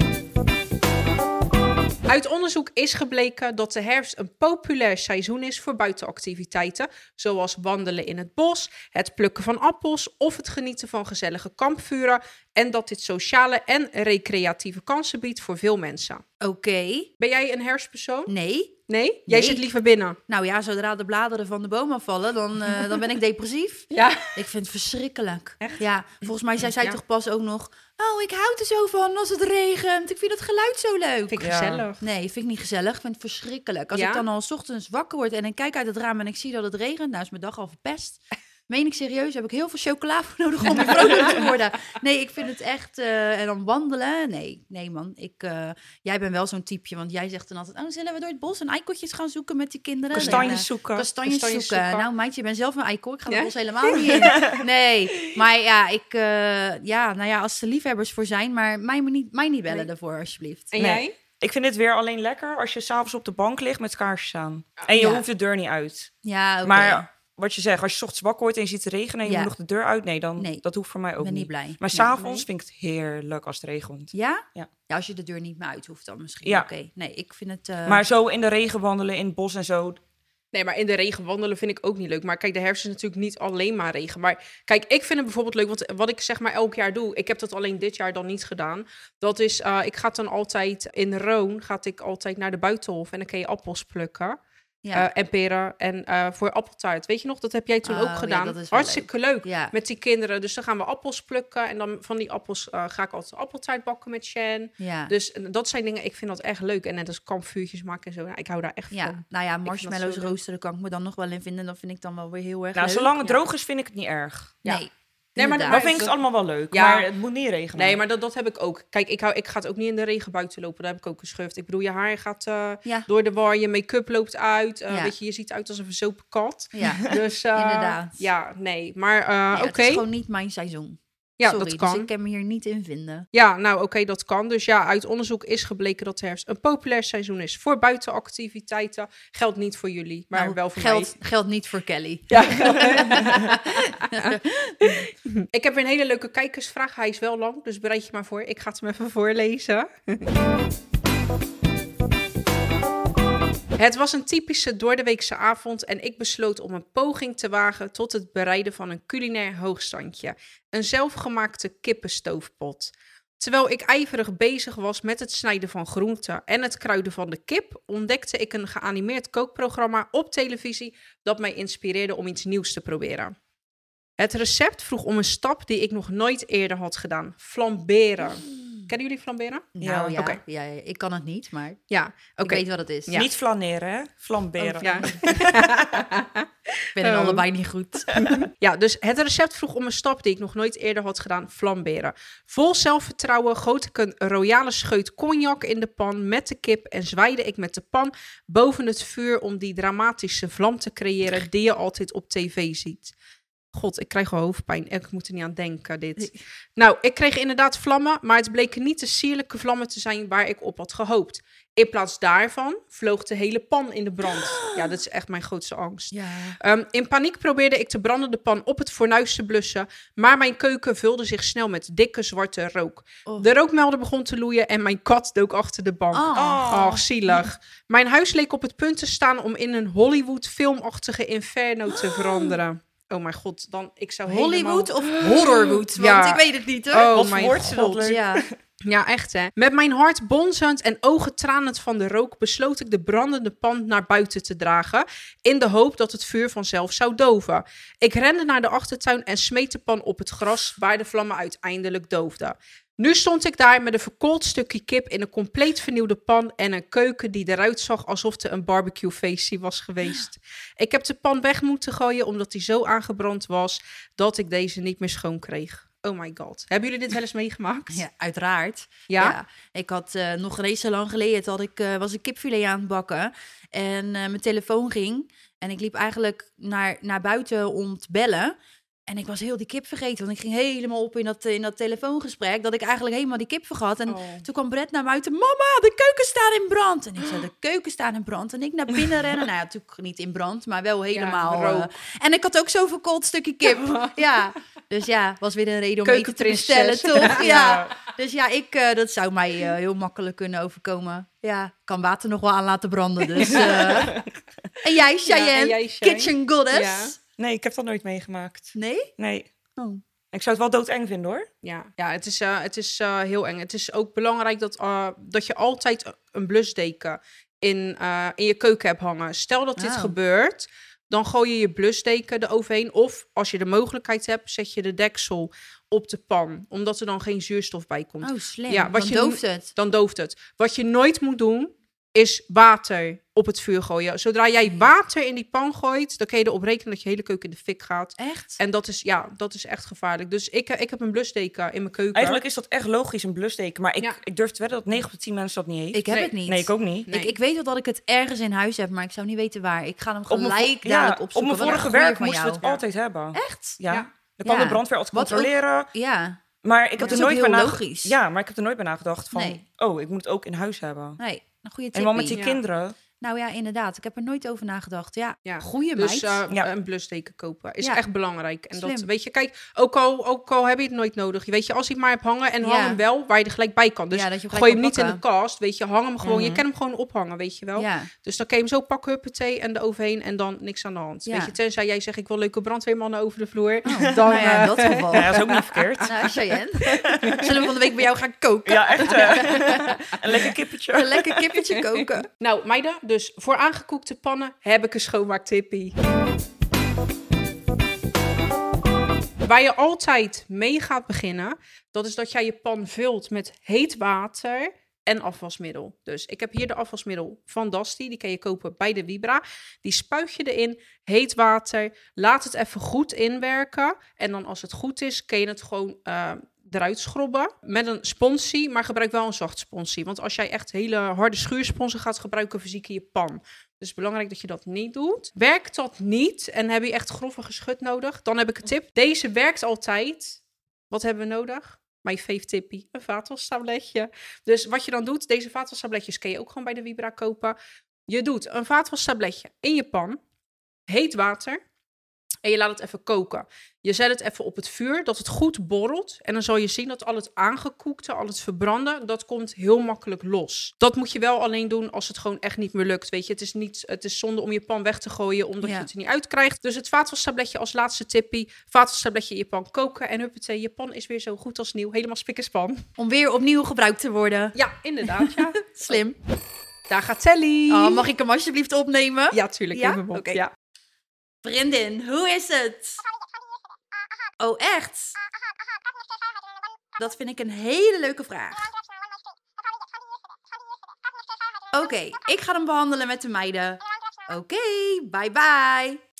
Uit onderzoek is gebleken dat de herfst een populair seizoen is voor buitenactiviteiten, zoals wandelen in het bos, het plukken van appels of het genieten van gezellige kampvuren, en dat dit sociale en recreatieve kansen biedt voor veel mensen. Oké. Ben jij een herfstpersoon? Nee. Nee? Jij Nee. zit liever binnen. Nou ja, zodra de bladeren van de boom afvallen, dan, eh, dan ben ik depressief. Ja. Ik vind het verschrikkelijk. Ja, volgens mij zei zij Ja. toch pas ook nog... Oh, ik houd er zo van als het regent. Ik vind dat geluid zo leuk. Vind ik Ja. gezellig. Nee, vind ik niet gezellig. Ik vind het verschrikkelijk. Als Ja? ik dan al 's ochtends wakker word en ik kijk uit het raam en ik zie dat het regent, nou is mijn dag al verpest. Meen ik serieus, heb ik heel veel chocola voor nodig om weer vrolijk te worden. Nee, ik vind het echt... eh, en dan wandelen? Nee, nee man. Ik, eh, jij bent wel zo'n typeje, want jij zegt dan altijd... Oh, zullen we door het bos een eikeltjes gaan zoeken met die kinderen? En, eh, Kastanjes zoeken. Kastanjes, Kastanjes zoeken. zoeken. Nou, meid, je bent zelf een eikel. Ik ga Ja? het bos helemaal niet in. Nee, maar ja, ik, eh, ja, nou ja, als er liefhebbers voor zijn, maar mij, me niet, mij niet bellen Nee. daarvoor, alsjeblieft. En Nee. jij? Ik vind dit weer alleen lekker als je s'avonds op de bank ligt met kaarsjes aan. En je Ja. hoeft de deur niet uit. Ja, oké. Maar wat je zegt, als je 's ochtends wakker wordt en je ziet het regenen en je Ja. moet nog de deur uit. Nee, dan, Nee. dat hoeft voor mij ik ook ben niet niet. blij. Maar Nee. s'avonds vind ik het heerlijk als het regent. Ja? Ja. als je de deur niet meer uit hoeft dan misschien. Ja. Oké, nee, ik vind het... eh, Maar zo in de regen wandelen, in het bos en zo. nou, Nee, maar in de regen wandelen vind ik ook niet leuk. Maar kijk, de herfst is natuurlijk niet alleen maar regen. Maar kijk, ik vind het bijvoorbeeld leuk, want wat ik zeg maar elk jaar doe, ik heb dat alleen dit jaar dan niet gedaan. Dat is, eh, ik ga dan altijd in Roon, gaat ik altijd naar de buitenhof en dan kan je appels plukken ja. eh, en peren en eh, voor appeltaart. Weet je nog, dat heb jij toen Oh, ja, ook gedaan. dat is wel Hartstikke leuk. ja. Met die kinderen. Dus dan gaan we appels plukken. En dan van die appels eh, ga ik altijd appeltaart bakken met Shen. ja. Dus eh, dat zijn dingen, ik vind dat echt leuk. En net als kampvuurtjes maken en zo. Nou, ik hou daar echt van. ja, nou ja, dat zo marshmallows leuk. roosteren kan ik me dan nog wel in vinden. Dat vind ik dan wel weer heel erg Nou, leuk. zolang het ja. droog is, vind ik het niet erg. ja. Nee, Nee, maar inderdaad. Dan vind ik dat- het allemaal wel leuk. Ja. Maar het moet niet regenen. Nee, maar dat, dat heb ik ook. Kijk, ik, hou, ik ga het ook niet in de regen buiten lopen. Daar heb ik ook een schurft. Ik bedoel, je haar gaat eh, Ja. door de war, je make-up loopt uit. eh, Ja. Weet je, je ziet uit als een verzopen kat. Ja, Dus eh, Inderdaad. Ja, nee. Maar eh, Ja, oké. het is gewoon niet mijn seizoen. Ja, Sorry, dat kan. dus ik kan me hier niet in vinden. Ja, nou oké, dat kan. Dus ja, uit onderzoek is gebleken dat de herfst een populair seizoen is voor buitenactiviteiten. Geldt niet voor jullie, maar Nou, wel voor mij. geldt, geldt niet voor Kelly. Ik heb weer een hele leuke kijkersvraag. Hij is wel lang, dus bereid je maar voor. Ik ga het hem even voorlezen. Het was een typische doordeweekse avond en ik besloot om een poging te wagen tot het bereiden van een culinair hoogstandje. Een zelfgemaakte kippenstoofpot. Terwijl ik ijverig bezig was met het snijden van groenten en het kruiden van de kip, ontdekte ik een geanimeerd kookprogramma op televisie dat mij inspireerde om iets nieuws te proberen. Het recept vroeg om een stap die ik nog nooit eerder had gedaan: flamberen. Mm. Kennen jullie flamberen? Ja, Nou ja, oké. ja, ja, ik kan het niet, maar Ja, oké. ik weet wat het is. Ja. Dus Oh, Niet flaneren, hè? Flamberen. Ja. Ik ben in Oh. allebei niet goed. ja, dus het recept vroeg om een stap die ik nog nooit eerder had gedaan: flamberen. Vol zelfvertrouwen goot ik een royale scheut cognac in de pan met de kip en zwaaide ik met de pan boven het vuur om die dramatische vlam te creëren die je altijd op tv ziet. God, ik krijg al hoofdpijn. Ik moet er niet aan denken, dit. Nou, ik kreeg inderdaad vlammen, maar het bleken niet de sierlijke vlammen te zijn waar ik op had gehoopt. In plaats daarvan vloog de hele pan in de brand. Ja, dat is echt mijn grootste angst. Ja. Ehm, in paniek probeerde ik de brandende pan op het fornuis te blussen, maar mijn keuken vulde zich snel met dikke zwarte rook. Oh. De rookmelder begon te loeien en mijn kat dook achter de bank. Oh. Oh. Ach, zielig. Mijn huis leek op het punt te staan om in een Hollywood filmachtige inferno te veranderen. Oh mijn god, dan ik zou Hollywood helemaal... of Horrorwood? Want Ja. ik weet het niet, hoor. Oh Wat voor mijn woord is dat god. leuk? Ja. Ja, echt hè. Met mijn hart bonzend en ogen tranend van de rook besloot ik de brandende pan naar buiten te dragen, in de hoop dat het vuur vanzelf zou doven. Ik rende naar de achtertuin en smeet de pan op het gras, waar de vlammen uiteindelijk doofden. Nu stond ik daar met een verkoold stukje kip in een compleet vernieuwde pan en een keuken die eruit zag alsof er een barbecuefeestje was geweest. Ik heb de pan weg moeten gooien omdat die zo aangebrand was dat ik deze niet meer schoon kreeg. Oh my god. Hebben jullie dit wel eens meegemaakt? ja, uiteraard. Ja? Ik had eh, nog reeds zo lang geleden, toen had ik, eh, was ik kipfilet aan het bakken. En eh, mijn telefoon ging. En ik liep eigenlijk naar, naar buiten om te bellen. En ik was heel die kip vergeten, want ik ging helemaal op in dat, in dat telefoongesprek. Dat ik eigenlijk helemaal die kip vergat. En Oh. toen kwam Brett naar buiten. Mama, de keuken staat in brand. En ik zei, de keuken staat in brand. En ik naar binnen rennen. Nou ja, natuurlijk niet in brand, maar wel helemaal... rook. eh, en ik had ook zo'n verkoold stukje kip. ja, dus ja, was weer een reden om eten te bestellen, Keukenprinses. toch? ja. Ja. Dus ja, ik, eh, dat zou mij eh, heel makkelijk kunnen overkomen. Ja, ik kan water nog wel aan laten branden. Dus, eh. En jij, Cheyenne, en jij, Shay. kitchen goddess. Nee, ik heb dat nooit meegemaakt. Nee? Nee. Oh. Ik zou het wel doodeng vinden hoor. Ja, ja het is, eh, het is eh, heel eng. Het is ook belangrijk dat, eh, dat je altijd een blusdeken in, eh, in je keuken hebt hangen. Stel dat dit Oh. gebeurt, dan gooi je je blusdeken eroverheen. Of als je de mogelijkheid hebt, zet je de deksel op de pan. Omdat er dan geen zuurstof bij komt. Oh, slim. Ja, wat Dan je dooft het. Dan dooft het. Wat je nooit moet doen, is water op het vuur gooien. Zodra jij water in die pan gooit, dan kun je erop rekenen dat je hele keuken in de fik gaat. Echt? Eh, En dat is, ja, dat is echt gevaarlijk. Dus ik, eh, ik heb een blusdeken in mijn keuken. Eigenlijk is dat echt logisch, een blusdeken. Maar ik, Ja. ik durf te wedden dat 9 op de 10 mensen dat niet heeft. ik heb Nee. het niet. nee, ik ook niet. Nee. Ik, ik weet wel dat ik het ergens in huis heb, maar ik zou niet weten waar. Ik ga hem Op mijn vo- gelijk ja, dadelijk Op opzoeken. mijn Wat een vorige goeie werk van moesten we jou. het altijd hebben. Echt? Ja. Ja. Dan kwam Ja. de brandweer altijd Wat ook- controleren. Ja. Maar ik Dat heb is er ook nooit heel bij nage- logisch. Ja, maar ik heb er nooit bij nagedacht van... Nee. Oh, ik moet het ook in huis hebben. Nee, een goede tip. en wel met die Ja. kinderen. Nou ja, inderdaad. Ik heb er nooit over nagedacht. Ja, Ja. goeie Dus meid. eh, Ja. een blusdeken kopen is Ja. echt belangrijk. En dat Slim. weet je, kijk, ook al, ook al heb je het nooit nodig. Je weet je, als je het maar hebt hangen en hang Ja. hem wel waar je er gelijk bij kan. Dus Ja, dat je hem gooi gelijk hem kan niet in de kast, weet je, hang hem gewoon. Je Mhm. kan hem gewoon ophangen, weet je wel. ja. Dus dan kan je hem zo pakken, huppatee, en eroverheen en dan niks aan de hand. Ja. Weet je, tenzij jij zegt, ik wil leuke brandweermannen over de vloer. Oh, dan, nou ja, in eh, dat geval. Ja, dat is ook niet verkeerd. Nou, Cheyenne. Zullen we van de week bij jou gaan koken? Ja, echt. eh, een lekker Een kippetje. lekker kippetje koken. Nou, meiden, dus voor aangekoekte pannen heb ik een schoonmaaktippie. Waar je altijd mee gaat beginnen, dat is dat jij je pan vult met heet water en afwasmiddel. Dus ik heb hier de afwasmiddel van Dasti, die kan je kopen bij de Vibra. Die spuit je erin, heet water, laat het even goed inwerken. En dan als het goed is, kun je het gewoon eh, eruit schrobben met een sponsie, maar gebruik wel een zacht sponsie. Want als jij echt hele harde schuursponsen gaat gebruiken, verzieken je pan. Dus belangrijk dat je dat niet doet. Werkt dat niet en heb je echt grove geschut nodig, dan heb ik een tip. Deze werkt altijd. Wat hebben we nodig? My fave tippie, een vaatwastabletje. Dus wat je dan doet, deze vaatwastabletjes kun je ook gewoon bij de Vibra kopen. Je doet een vaatwastabletje in je pan, heet water en je laat het even koken. Je zet het even op het vuur, dat het goed borrelt. En dan zal je zien dat al het aangekoekte, al het verbranden, dat komt heel makkelijk los. Dat moet je wel alleen doen als het gewoon echt niet meer lukt. Weet je, het is, niet, het is zonde om je pan weg te gooien, omdat Ja. je het er niet uit krijgt. Dus het vaatwastabletje als laatste tippie. Vaatwastabletje in je pan koken en huppatee, je pan is weer zo goed als nieuw. Helemaal spikkerspan. Om weer opnieuw gebruikt te worden. Ja, inderdaad, ja. Slim. Daar gaat Telly. Oh, mag ik hem alsjeblieft opnemen? Ja, tuurlijk. Ja? Ja? Even op. Oké. Ja. Brindin, hoe is het? Oh, echt? Dat vind ik een hele leuke vraag. Oké, ik ga hem behandelen met de meiden. Oké, bye bye.